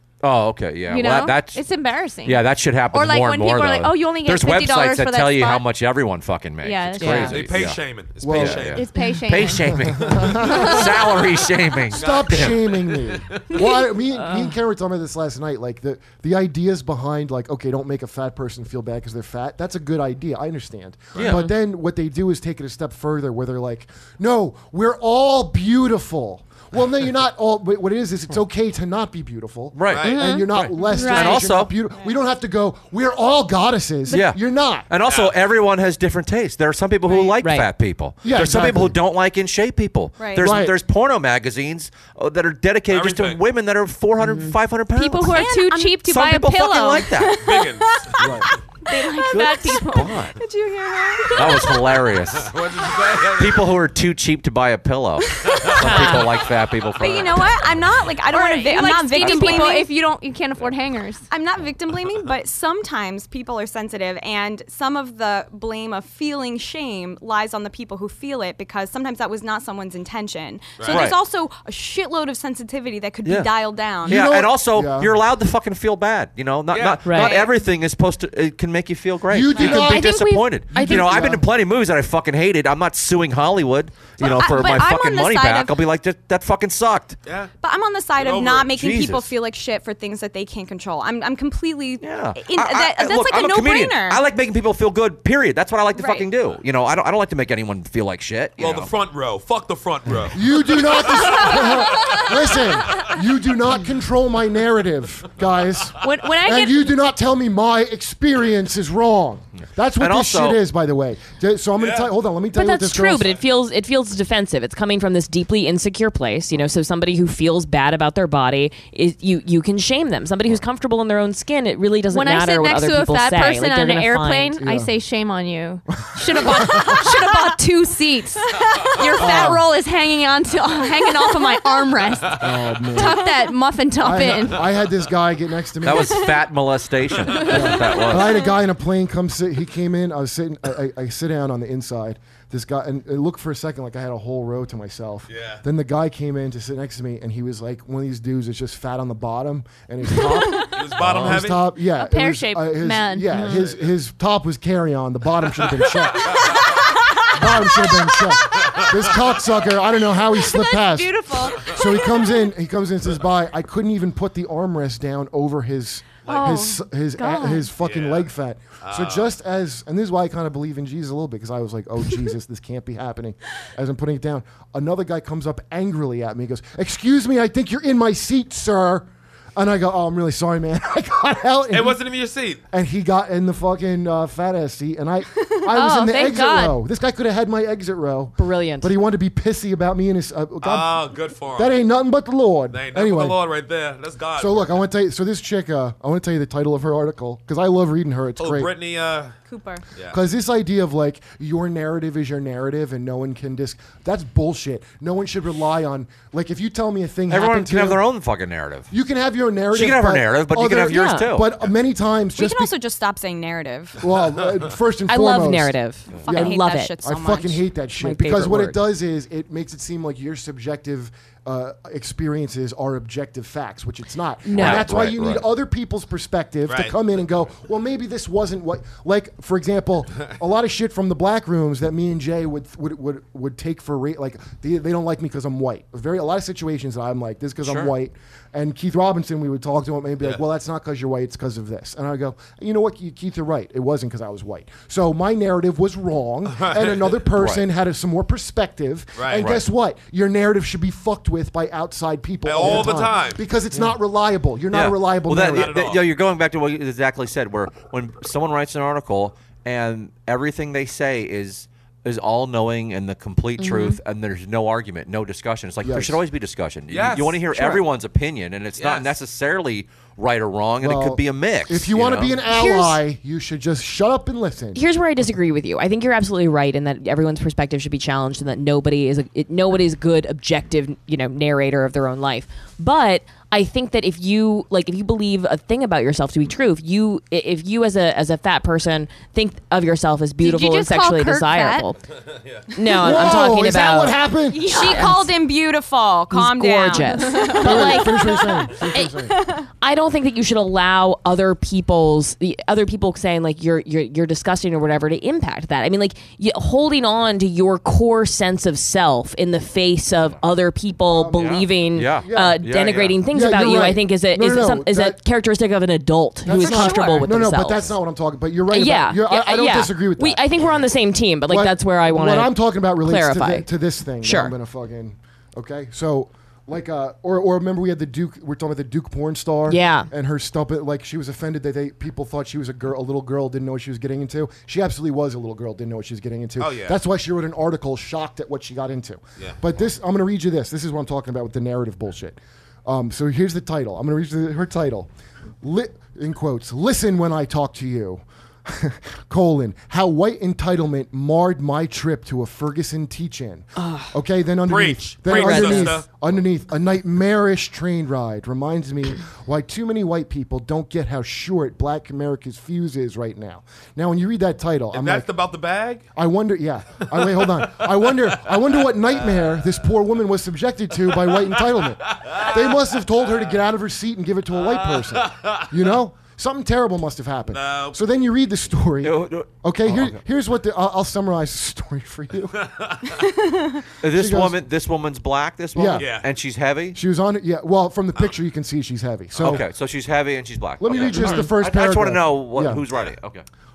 oh, okay, yeah. You well, know, that, that's it's embarrassing. Yeah, that should happen Or, like, more when and more. people are though. like, "Oh, you only get There's $50 websites for that that tell you how spot." much everyone fucking makes. Yeah, it's that's crazy. true. They pay yeah. shaming. It's Well, pay shaming. It's pay shaming. Pay shaming, salary shaming. Stop shaming me. Well, I, me, and- Uh. me and Karen were talking about this last night. Like the the ideas behind like okay, don't make a fat person feel bad because they're fat. That's a good idea. I understand. Yeah. But then what they do is take it a step further, where they're like, no, we're all beautiful. Well, no, you're not all. But what it is is it's okay to not be beautiful, Right. Right. And you're not less. just Right. And because you're also- not beautiful. we don't have to go. We're all goddesses. Yeah, you're not. And also, everyone has different tastes. There are some people who like Right. fat people. Yeah, there's some exactly. people who don't like in shape people. Right. There's Right. there's porno magazines uh, that are dedicated just Everything. to women that are 400, 500 pounds. Mm-hmm. People who are And too I'm- cheap to some buy a people pillow. fucking like that. Biggins. Fat people. God, Did you hear her? that was hilarious. What did you say? People who are too cheap to buy a pillow. Some people like fat people. For But you that. know what? I'm not like I don't want to. You I'm like not skinny victim people blaming. if you don't you can't afford hangers. I'm not victim blaming, but sometimes people are sensitive, and some of the blame of feeling shame lies on the people who feel it because sometimes that was not someone's intention. So Right. there's also a shitload of sensitivity that could Yeah. be dialed down. Yeah, know what- and also Yeah. you're allowed to fucking feel bad. You know, not not, Right. not everything is supposed to. It can make you feel great. You You, do can not- be I think we've- disappointed. I you think- know, I've been in plenty of movies that I fucking hated. I'm not suing Hollywood. You know, I- for but my I'm fucking on the money side back. of- I'll be like, that, that fucking sucked. Yeah. But I'm on the side Get of over not it. making people Jesus. feel like shit for things that they can't control. I'm, I'm completely. Yeah, in- I- I- that, I- that's look, like I'm a, no comedian. brainer. I like making people feel good. Period. That's what I like to Right. fucking do. You know, I don't. I don't like to make anyone feel like shit. you Well, know. the front row. Fuck the front row. You do not. Dis- Listen, you do not control my narrative, guys. When when I and get you do not tell me my experience Ignorance is wrong. That's what And this also- shit is, by the way. D- So I'm gonna Yeah. tell. Hold on, let me tell But you. what that's this true. girl But said. it feels it feels defensive. It's coming from this deeply insecure place, you know. So somebody who feels bad about their body, is, you you can shame them. Somebody who's comfortable in their own skin, it really doesn't when I matter sit what next other to a people fat say. person like, they're on an gonna airplane, find- I say, "Shame on you. Should have bought should have bought two seats. Your Oh. fat roll is hanging on to hanging off of my armrest. Tuck that muffin top in. I, I had this guy get next to me. That was fat molestation. That's what that And was. I had a guy in a plane come sit. He came in. I was sitting. I, I, I sit down on the inside. This guy and it looked for a second like I had a whole row to myself. Yeah. Then the guy came in to sit next to me, and he was like one of these dudes that's just fat on the bottom, and his top, His bottom his heavy. top, yeah, it Oh, was, uh, pear-shaped his, man. Mm-hmm. Yeah, his his top was carry on. The bottom should have been checked. bottom should have been checked. This cocksucker, I don't know how he slipped past. Beautiful. So he comes in. He comes in and says, "Bye." I couldn't even put the armrest down over his his his Oh, God. his fucking leg fat. So just as, and this is why I kind of believe in Jesus a little bit because I was like, "Oh Jesus, this can't be happening." As I'm putting it down, another guy comes up angrily at me. He goes, "Excuse me, I think you're in my seat, sir." And I go, "Oh, I'm really sorry, man. I got out." And It he- wasn't even your seat. and he got in the fucking uh, fat ass seat, and I, I was Oh, in the thank exit God. row. This guy could have had my exit row. Brilliant. But he wanted to be pissy about me and his. Uh, God, Oh, good for him. that ain't nothing but the Lord. That ain't nothing anyway, but the Lord right there. That's God. so look, I want to tell you. So this chick, uh, I want to tell you the title of her article because I love reading her. It's oh, great. Brittany. Uh, Cooper. Because this idea of like your narrative is your narrative and no one can disc that's bullshit. No one should rely on like if you tell me a thing. Everyone happened can to have you- their own fucking narrative. You can have your narrative. can have her but narrative, but you can other- have yours Yeah. too. But many times, We just can be- also just stop saying narrative. well, uh, first and I foremost, love narrative. Fucking I hate love that it. shit so I fucking much. hate that shit My because favorite what it word. does is it makes it seem like your subjective uh, experiences are objective facts, which it's not. No, Right, that's why right, you need right. other people's perspective to Right. come in and go, well, maybe this wasn't what. Like, for example, a lot of shit from the black rooms that me and Jay would would would, would take for ra- like they, they don't like me because I'm white. Very a lot of situations that I'm like this because I'm white. And Keith Robinson, we would talk to him and be like, well, that's not because you're white, it's because of this. And I go, you know what, Keith, you're right. It wasn't because I was white. So my narrative was wrong, and another person had a, some more perspective. Right. And Right. guess what? Your narrative should be fucked with by outside people All the time. because it's not reliable. You're not a reliable Well, that, narrative. Not at that- all. yeah, you're going back to what you exactly said, where when someone writes an article and everything they say is is all knowing and the complete truth, and there's no argument, no discussion. It's like there Mm-hmm. Yes. should always be discussion. You- Yes, you, want to hear everyone's opinion, and it's not Yes. necessarily right or wrong, and it Well, could be a mix. If you, want to know? Uh, be an Here's- ally, you should just shut up and listen. Here's where I disagree with you. I think you're absolutely right in that everyone's perspective should be challenged, and that nobody is a, it, nobody's good objective, you know, narrator of their own life. But I think that if you like, if you believe a thing about yourself to be true, if you i- if you as a as a fat person think of yourself as beautiful and just call sexually Kirk desirable, no, I'm, I'm Whoa, talking is that about what happened? She called him beautiful. Calm he's down. gorgeous. Wait, wait, finish what you're saying. Finish what you're saying. I don't think that you should allow other people's the other people saying like you're you're you're disgusting or whatever to impact that. I mean, like y holding on to your core sense of self in the face of other people believing, Yeah. Yeah. Uh, Yeah, denigrating yeah. things Yeah, about you're you. I right. think is a No, is, no, no, some, is that- a characteristic of an adult who is That's not- comfortable with no, no, themselves. Uh, but that's not what I'm talking. But you're right. yeah, about, you're, I, yeah, I don't yeah. disagree with that. We, I think we're on the same team, but like What- that's where I want to. What I'm talking about relates to, clarify. thi- to this thing. that Sure. I'm gonna fucking okay. So like uh or or remember we had the Duke. We're talking about the Duke porn star. Yeah. And her stump it like she was offended that they people thought she was a girl, a little girl, didn't know what she was getting into. She absolutely was a little girl, didn't know what she was getting into. Oh, yeah. That's why she wrote an article shocked at what she got into. Yeah. But this, I'm gonna read you this. This is what I'm talking about with the narrative bullshit. Um, so here's the title. I'm gonna read you the, her title. Li- in quotes, listen when I talk to you. colon how white entitlement marred my trip to a Ferguson teach-in. Okay, then underneath, Preach. then Preach, underneath, sister. underneath, a nightmarish train ride reminds me why too many white people don't get how short Black America's fuse is right now. Now, when you read that title, I'm that's like, about the bag. I wonder. Yeah. I, wait, hold on. I wonder. I wonder what nightmare this poor woman was subjected to by white entitlement. They must have told her to get out of her seat and give it to a white person. You know, something terrible must have happened. No. So then you read the story. No, no. Okay. Here, here's what the. I'll, I'll summarize the story for you. this she goes- woman, this woman's black. This Yeah. woman, Yeah. and she's heavy. She was on. Yeah. Well, from the picture you can see she's heavy. So okay, so she's heavy and she's black. Let me Okay. read just the I- first I, just want paragraph. to know what, Yeah. who's writing. Okay.